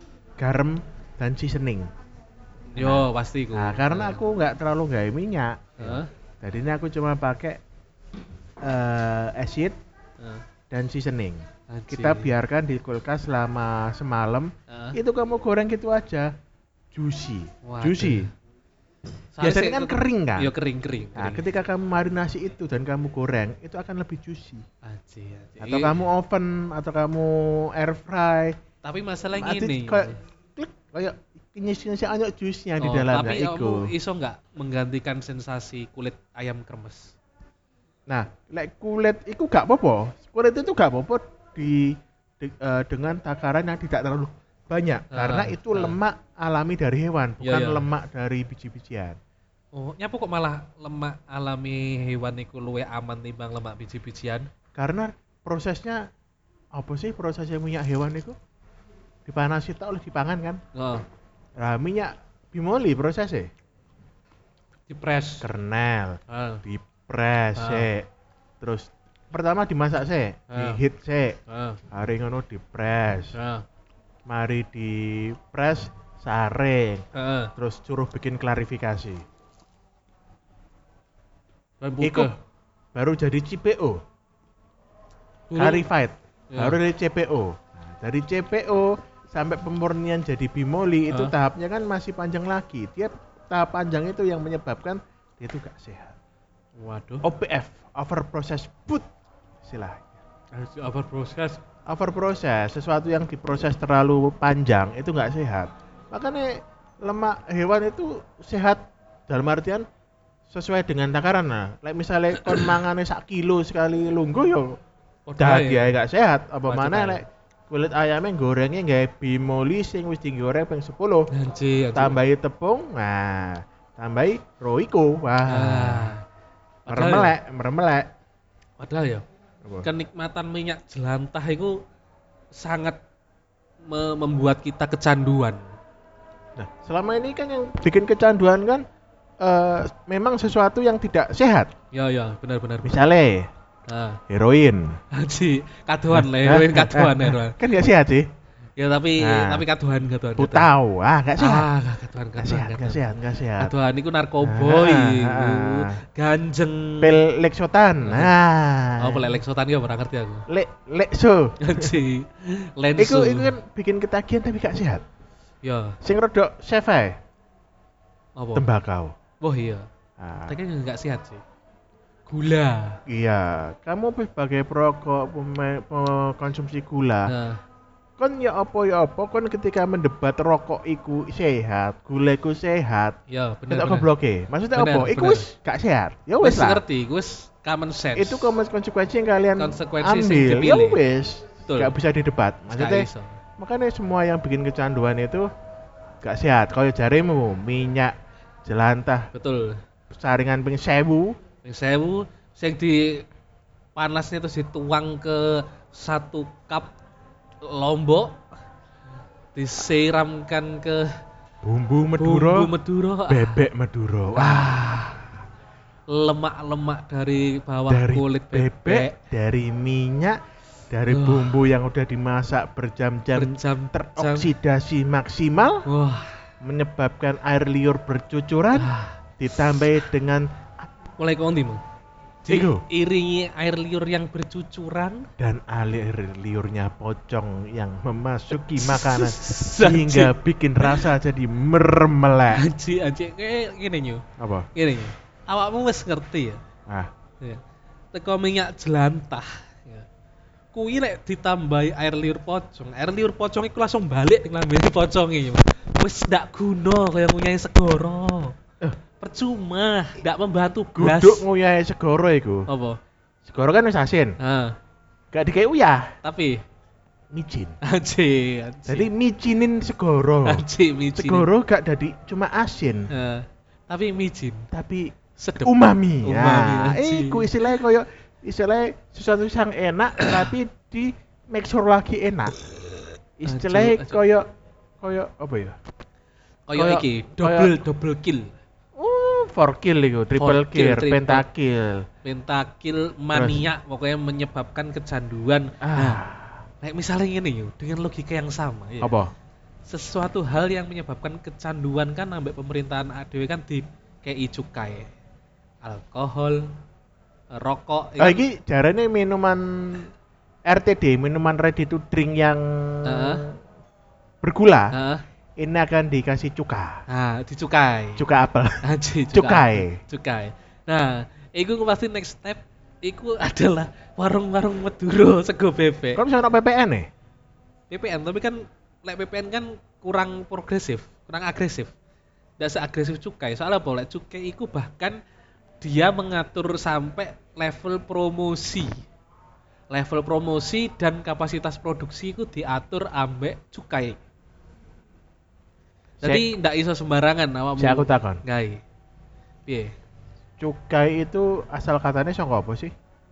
garam dan seasoning yo pasti ku nah karena aku nggak terlalu nggak minyak Heeh. jadi ini aku cuma pakai eh acid Heeh. dan seasoning. Aji. Kita biarkan di kulkas selama semalam. Heeh. Itu kamu goreng gitu aja. Juicy. Waduh. Juicy. Soalnya Biasanya sih kan itu- kering, kan? Iya kering kering. Nah, kering. ketika kamu marinasi itu dan kamu goreng, itu akan lebih juicy. Aji, aji. Atau Iya. kamu oven, atau kamu air fry. Tapi masalah Nanti gini. kayak klik, kayak nyisi-nyisi anyok jusnya di Oh, dalamnya tapi itu. kamu iso nggak menggantikan sensasi kulit ayam kremes? Nah, lek kulit itu gak apa-apa. Kulit itu gak apa-apa di, di- eh, dengan takaran yang tidak terlalu banyak Ah, karena itu ah. lemak alami dari hewan, Iya, bukan iya. lemak dari biji-bijian. Oh, nyapa kok malah lemak alami hewan iku luwe aman timbang lemak biji-bijian? Karena prosesnya apa sih prosesnya minyak hewan itu? Dipanasi tak oleh dipangan kan? Heeh. Nah, minyak bimoli prosesnya. Dipres. Kernel, Heeh. dipres, Ah. sik. terus pertama dimasak sih, Ah. dihit sih, Heeh. hari ngono dipres. Heeh. mari di press saring Heeh. terus curuh bikin klarifikasi Dan Iku buka. baru jadi CPO Burung. clarified Ya. baru dari CPO Nah, dari CPO sampai pemurnian jadi bimoli itu Hah? tahapnya kan masih panjang lagi tiap tahap panjang itu yang menyebabkan dia itu gak sehat Waduh. OPF over process food istilahnya Harus apa proses? over process sesuatu yang diproses terlalu panjang itu nggak sehat makanya lemak hewan itu sehat dalam artian sesuai dengan takaran nah like misalnya kon mangane sak kilo sekali lungguh yo ya. udah dia nggak sehat apa Waduh, mana Pak. like kulit ayamnya gorengnya nggak bimoli sing wis digoreng peng 10 Anji, anji. tambahi tepung nah tambahi roiko wah Ah. Padahal- meremelek meremelek Padahal ya, Apa? kenikmatan minyak jelantah itu sangat me- membuat kita kecanduan. Nah, selama ini kan yang bikin kecanduan kan eh, memang sesuatu yang tidak sehat. Ya ya, benar-benar. Misalnya Nah, heroin. haji kaduhan lah, ya, Hah? heroin kaduhan heroin. Kan nggak sehat sih. Ya tapi Nah. tapi kaduhan kaduhan. kaduhan. Putau, ah nggak sehat. Ah, kaduhan Nggak kaduhan. sehat, nggak sehat, nggak sehat. Kaduhan itu narkoboy, Ah, iku. ah. ganjeng. Pil Lexotan. Nah. Oh, pelek leksotan ya pernah ngerti aku. Le Lexo. Haji, lensu. Iku iku kan bikin ketagihan tapi gak sehat. Ya, Sing rodok sefe apa? tembakau. Wah iya, Ah, tapi kan nggak sehat sih. Gula. iya, kamu sebagai perokok peme- pengkonsumsi gula, Nah, kon ya apa ya apa kon ketika mendebat rokok iku sehat gula iku sehat ya benar. kita benar. goblok e maksudnya Bener, apa iku bener. wis gak sehat ya Wes wis lah ngerti, wes common sense. itu kon- konsekuensi yang kalian Konsekuensi sing ambil ya dipilih. wis Betul. gak bisa didebat maksudnya maksudnya makanya semua yang bikin kecanduan itu gak sehat kalau jarimu minyak jelantah betul. saringan ping sewu Yang sewu sing di panasnya terus dituang ke satu cup lombok disiramkan ke bumbu meduro bumbu meduro ah, bebek meduro wah lemak-lemak dari bawah dari kulit bebek, bebek, dari minyak dari Wah. bumbu yang udah dimasak berjam-jam berjam-jam teroksidasi maksimal wah menyebabkan air liur bercucuran ah, ditambah dengan mulai kondi mau Iku. diiringi air liur yang bercucuran dan alir liurnya pocong yang memasuki makanan sehingga bikin rasa jadi mermelek anji anji kayak gini nyu apa gini nyu awakmu wes ngerti ya ah ya. teko minyak jelantah ya. kuwi lek ditambahi air liur pocong air liur pocong iku langsung balik ning lambene pocong iki wis ndak guna kaya ngunyai segoro Eh. percuma ndak membantu blas guduk nguyahi ya, segoro iku apa segoro kan wis asin nah, gak dikei uyah tapi micin anji anji jadi oh, micinin segoro anji micin segoro gak jadi cuma asin Eh, tapi micin tapi sedep umami Umami, ya anjing. iku istilahnya koyo istilahnya sesuatu yang enak tapi di make sure lagi enak Anjing, istilahnya anjing. koyo koyo apa ya kaya kaya- iki kaya- double double kill Oh, four kill itu, kill, triple kill, triple. pentakill. pentakil mania pokoknya menyebabkan kecanduan nah Ah, Nah, misalnya ini yuk, dengan logika yang sama ya. apa? Sesuatu hal yang menyebabkan kecanduan kan ambek pemerintahan ADW kan di kayak cukai. Alkohol, rokok, Ah, ini jarane minuman RTD, minuman ready to drink yang Heeh. bergula. Heeh. Ini akan dikasih cuka, Nah, dicukai. cuka apel. Aji, Cukai. Cukai. Nah, iku pasti next step iku adalah warung-warung Maduro sego bebek. Kan bisa ono PPN nih. PPN tapi kan lek PPN kan kurang progresif, kurang agresif. Tidak seagresif cukai. Soalnya apa? Lek cukai itu bahkan dia mengatur sampai level promosi. Level promosi dan kapasitas produksi itu diatur ambek cukai. Jadi ndak iso sembarangan awakmu. Saya aku takon. Ngai. Piye? Cukai itu asal katanya songko apa sih?